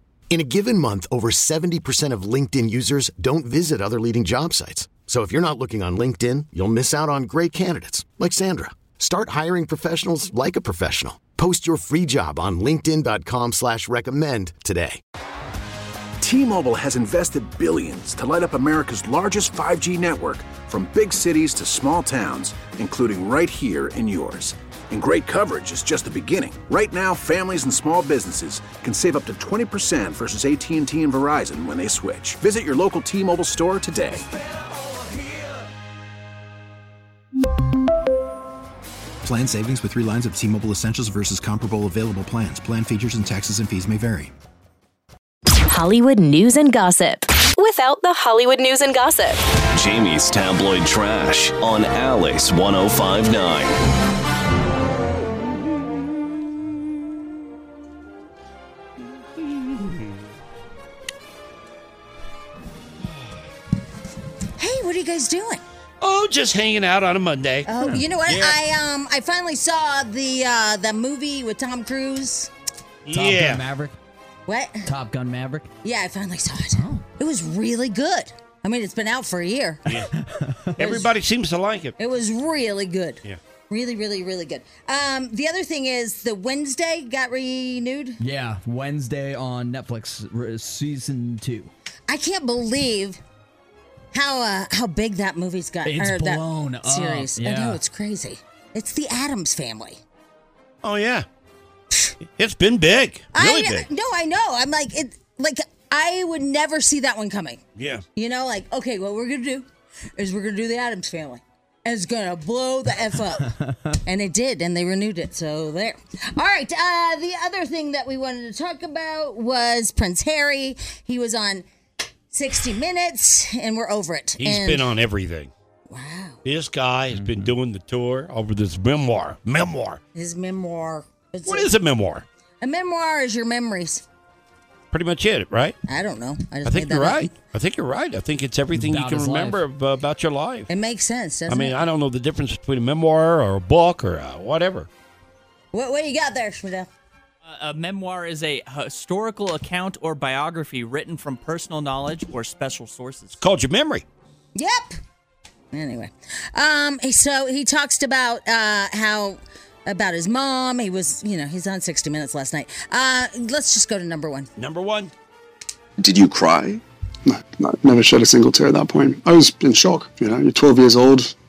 In a given month, over 70% of LinkedIn users don't visit other leading job sites. So if you're not looking on LinkedIn, you'll miss out on great candidates like Sandra. Start hiring professionals like a professional. Post your free job on linkedin.com/recommend slash recommend today. T-Mobile has invested billions to light up America's largest 5G network from big cities to small towns, including right here in yours. And great coverage is just the beginning. Right now, families and small businesses can save up to 20% versus AT&T and Verizon when they switch. Visit your local T-Mobile store today. Plan savings with three lines of T Mobile Essentials versus comparable available plans. Plan features and taxes and fees may vary. Hollywood news and gossip without the Hollywood news and gossip. Jamie's tabloid trash on Alice 1059. Hey, what are you guys doing? Oh, just hanging out on a Monday. Oh, you know what? I um I finally saw the uh the movie with Tom Cruise. Top yeah. Gun Maverick. What? Top Gun Maverick. Yeah, I finally saw it. It was really good. I mean, it's been out for a year. Everybody seems to like it. It was really good. Yeah. Really, really, really good. Um, the other thing is the Wednesday got renewed. Yeah, Wednesday on Netflix, r- season two. I can't believe how uh, how big that movie's got. It's or that blown up, series. I know yeah. it's crazy. It's the Adams family. Oh yeah. It's been big. Really I kn- big. no, I know. I'm like it. Like I would never see that one coming. Yeah. You know, like okay, what we're gonna do is we're gonna do the Adams family. And it's gonna blow the f up, and it did, and they renewed it. So there. All right. Uh, the other thing that we wanted to talk about was Prince Harry. He was on 60 Minutes, and we're over it. He's and been on everything. Wow. This guy has been doing the tour over this memoir. Memoir. his memoir. It's What a, is a memoir? a memoir? Is your memories? Pretty much it, right? I don't know. I, just I think made that you're up. right. I think you're right. I think it's everything About you can his remember ab- about your life. It makes sense. Doesn't I mean, it? I don't know the difference between a memoir or a book or uh, whatever. what what you got there, Schmidel? A memoir is a historical account or biography written from personal knowledge or special sources. Called your memory. Yep. Anyway, um, so he talks about uh, how about his mom. He was, you know, he's on 60 Minutes last night. Uh, let's just go to number one. Number one. Did you cry? No, no, never shed a single tear at that point. I was in shock. You know, you're 12 years old,